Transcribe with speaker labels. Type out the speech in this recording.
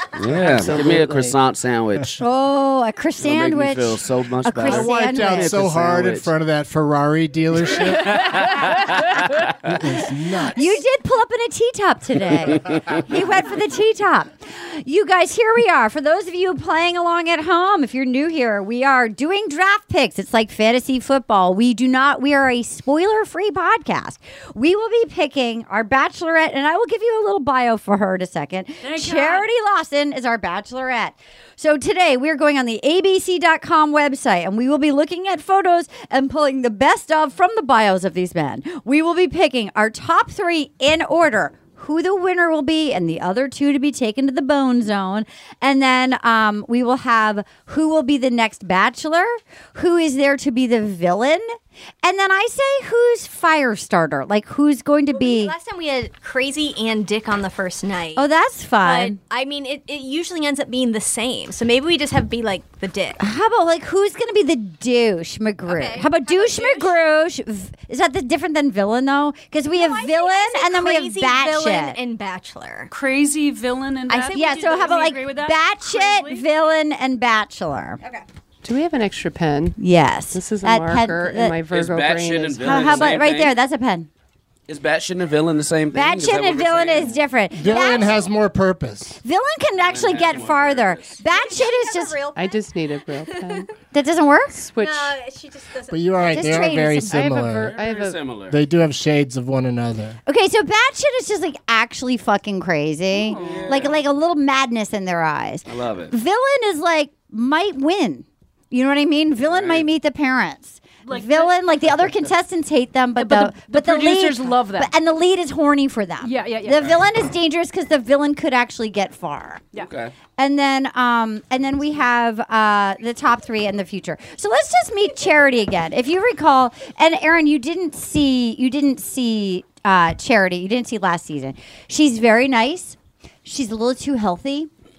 Speaker 1: Yeah, give me a croissant sandwich.
Speaker 2: Oh, a crisp
Speaker 1: It'll make me
Speaker 2: sandwich.
Speaker 1: feel so much
Speaker 2: a
Speaker 1: better.
Speaker 2: crisp
Speaker 1: I
Speaker 3: wiped out
Speaker 2: sandwich.
Speaker 3: so
Speaker 1: Sandwich.
Speaker 3: hard in front of that Ferrari dealership. it was nuts.
Speaker 2: You did pull up in a tea top today. he went for the tea top. You guys, here we are. For those of you playing along at home, if you're new here, we are doing draft picks. It's like fantasy football. We do not, we are a spoiler free podcast. We will be picking our bachelorette, and I will give you a little bio for her in a second. Charity Lawson is our bachelorette. So today we're going on the abc.com website and we will be looking at photos and pulling the best of from the bios of these men. We will be picking our top three in order who the winner will be and the other two to be taken to the bone zone. And then um, we will have who will be the next bachelor, who is there to be the villain. And then I say who's fire starter, like who's going to be.
Speaker 4: Last time we had crazy and dick on the first night.
Speaker 2: Oh, that's
Speaker 4: But
Speaker 2: fun.
Speaker 4: I mean, it, it usually ends up being the same. So maybe we just have be like the dick.
Speaker 2: How about like who's gonna be the douche McGrew? How about douche McGrew? V- Is that the different than villain though? Because we have villain and then we have
Speaker 4: crazy villain
Speaker 2: batshit.
Speaker 4: and bachelor.
Speaker 5: Crazy villain and
Speaker 2: I
Speaker 5: bat-
Speaker 2: said, yeah.
Speaker 5: Did
Speaker 2: So
Speaker 5: that-
Speaker 2: how about
Speaker 5: we
Speaker 2: like
Speaker 5: agree with that?
Speaker 2: batshit, villain, and bachelor? Okay.
Speaker 6: Do we have an extra pen?
Speaker 2: Yes.
Speaker 6: This is a
Speaker 2: That pen-
Speaker 6: marker in
Speaker 2: that-
Speaker 6: my
Speaker 2: Is
Speaker 6: Virgo
Speaker 1: batshit
Speaker 6: brain.
Speaker 1: and
Speaker 6: is-
Speaker 1: villain
Speaker 2: How,
Speaker 1: the
Speaker 2: how about
Speaker 1: same
Speaker 2: right
Speaker 1: thing?
Speaker 2: there? That's a pen.
Speaker 1: Is batshit and villain the same thing? Is that
Speaker 2: Batshit
Speaker 1: what
Speaker 2: and
Speaker 1: we're
Speaker 2: villain is different.
Speaker 3: Villain has more purpose.
Speaker 2: Villain can actually get farther. Batshit is just
Speaker 6: I just need a real pen.
Speaker 2: that doesn't work.
Speaker 6: Switch.
Speaker 4: she just doesn't.
Speaker 3: um, But you're right.
Speaker 2: Just
Speaker 3: they are
Speaker 2: trade
Speaker 3: very
Speaker 2: us some- I have a
Speaker 3: similar.
Speaker 2: ver- I have a- Similar.
Speaker 3: They do have shades of one another.
Speaker 2: Okay, so batshit is just like actually fucking crazy, like like a little madness in their eyes.
Speaker 1: I love it.
Speaker 2: Villain is like might win. You know what I mean? Villain might meet the parents. villain, like the other contestants hate them, but, the, but the,
Speaker 5: producers
Speaker 2: lead,
Speaker 5: love them.
Speaker 2: but- and the lead is horny for them. Yeah, yeah, yeah. The villain is dangerous because the villain could actually get far. Yeah.
Speaker 1: Okay.
Speaker 2: And then, um, and then we have uh, the top three in the future. So let's just meet Charity again. If you recall, and Aaron, you didn't see, you didn't see uh, Charity. You didn't see last season. She's very nice. She's a little too healthy.